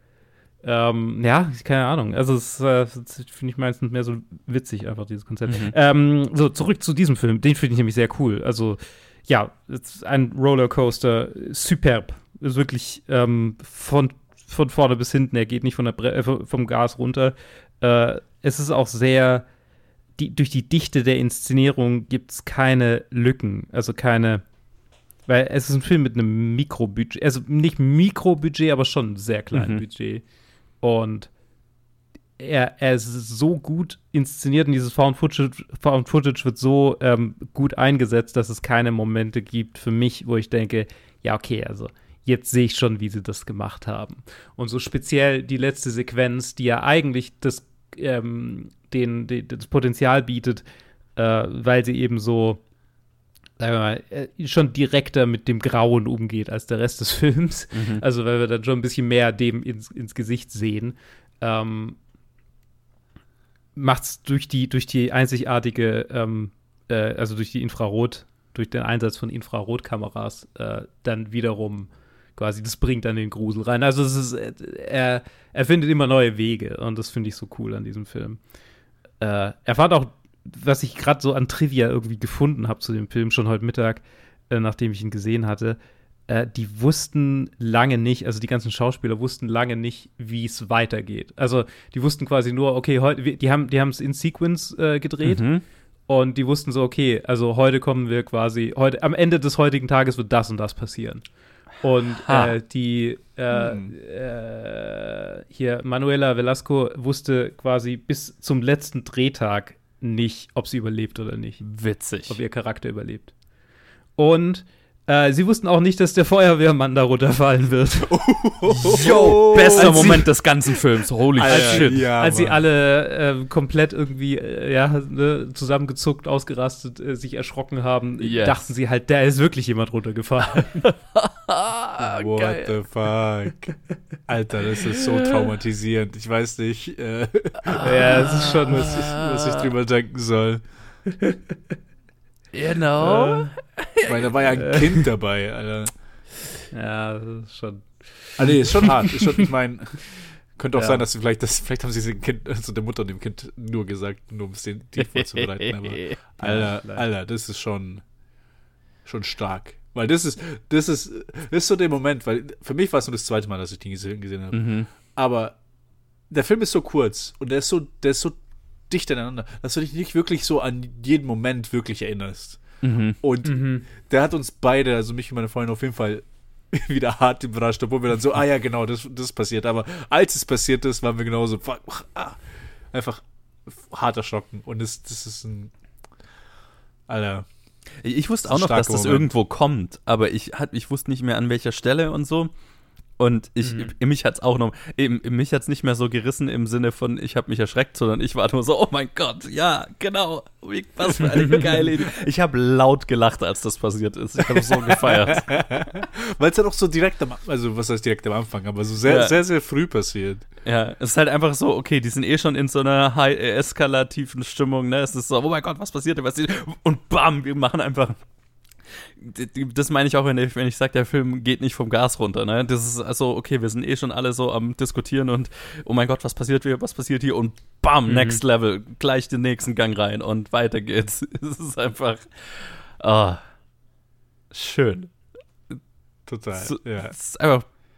Ähm, ja, keine Ahnung. Also, es äh, finde ich meistens mehr so witzig, einfach dieses Konzept. Mhm. Ähm, so, zurück zu diesem Film. Den finde ich nämlich sehr cool. Also, ja, es ist ein Rollercoaster, superb. Ist wirklich ähm, von, von vorne bis hinten. Er geht nicht von der Bre äh, vom Gas runter. Äh, es ist auch sehr, die, durch die Dichte der Inszenierung gibt es keine Lücken. Also keine weil es ist ein Film mit einem Mikrobudget, also nicht Mikrobudget, aber schon ein sehr kleines mhm. Budget. Und er, er ist so gut inszeniert und dieses Found Footage, Found Footage wird so ähm, gut eingesetzt, dass es keine Momente gibt für mich, wo ich denke, ja, okay, also jetzt sehe ich schon, wie sie das gemacht haben. Und so speziell die letzte Sequenz, die ja eigentlich das, ähm, den, den, das Potenzial bietet, äh, weil sie eben so sagen wir mal, äh, schon direkter mit dem Grauen umgeht als der Rest des Films. Mhm. Also weil wir dann schon ein bisschen mehr dem ins, ins Gesicht sehen. Ähm, macht es durch die, durch die einzigartige, ähm, äh, also durch die Infrarot, durch den Einsatz von Infrarotkameras äh, dann wiederum quasi, das bringt dann den Grusel rein. Also es ist, äh, er, er findet immer neue Wege und das finde ich so cool an diesem Film. Äh, er fand auch was ich gerade so an Trivia irgendwie gefunden habe zu dem Film, schon heute Mittag, äh, nachdem ich ihn gesehen hatte, äh, die wussten lange nicht, also die ganzen Schauspieler wussten lange nicht, wie es weitergeht. Also die wussten quasi nur, okay, heute, die haben die es in Sequence äh, gedreht. Mhm. Und die wussten so, okay, also heute kommen wir quasi, heute, am Ende des heutigen Tages wird das und das passieren. Und äh, die äh, hm. äh, hier Manuela Velasco wusste quasi bis zum letzten Drehtag nicht, ob sie überlebt oder nicht. Witzig. Ob ihr Charakter überlebt. Und äh, sie wussten auch nicht, dass der Feuerwehrmann da runterfallen wird. Yo, bester als Moment sie, des ganzen Films. Holy als, shit. Ja, als sie alle äh, komplett irgendwie äh, ja, ne, zusammengezuckt, ausgerastet, äh, sich erschrocken haben, yes. dachten sie halt, da ist wirklich jemand runtergefallen. What Geil. the fuck? Alter, das ist so traumatisierend. Ich weiß nicht. Äh, ja, es ist schon, was ich, was ich drüber denken soll. Genau. Ich meine, da war ja ein Kind dabei, Alter. Ja, das ist schon. Ah, nee, ist schon hart. Ist schon, ich meine, könnte auch ja. sein, dass sie vielleicht, das, vielleicht haben sie dem Kind, also der Mutter und dem Kind nur gesagt, nur um es den die vorzubereiten. Aber, Alter, Alter, das ist schon, schon stark. Weil das ist, das ist, das ist so der Moment, weil für mich war es nur das zweite Mal, dass ich den gesehen habe. Mhm. Aber der Film ist so kurz und der ist so, der ist so dicht aneinander, dass du dich nicht wirklich so an jeden Moment wirklich erinnerst. Mhm. Und mhm. der hat uns beide, also mich und meine Freundin auf jeden Fall wieder hart überrascht, obwohl wir dann so, ah ja, genau, das, das passiert. Aber als es passiert ist, waren wir genauso, fuck, ah, einfach hart erschrocken. Und das, das ist ein, Alter. Ich wusste auch noch, dass das irgendwo kommt, aber ich, hat, ich wusste nicht mehr an welcher Stelle und so. Und ich, mhm. mich hat es auch noch, eben, mich hat es nicht mehr so gerissen im Sinne von, ich habe mich erschreckt, sondern ich war nur so, oh mein Gott, ja, genau, was für eine geile Idee. Ich habe laut gelacht, als das passiert ist. Ich habe so gefeiert. Weil es ja doch so direkt am, also was heißt direkt am Anfang, aber so sehr, ja. sehr, sehr früh passiert. Ja, es ist halt einfach so, okay, die sind eh schon in so einer high eskalativen Stimmung, ne? Es ist so, oh mein Gott, was passiert denn? Was und bam, wir machen einfach das meine ich auch, wenn ich, wenn ich sage, der Film geht nicht vom Gas runter. Ne? Das ist also, okay, wir sind eh schon alle so am Diskutieren und oh mein Gott, was passiert hier, was passiert hier und bam, mhm. next level, gleich den nächsten Gang rein und weiter geht's. Es ist einfach oh, schön. Total. So, ja. Es ist einfach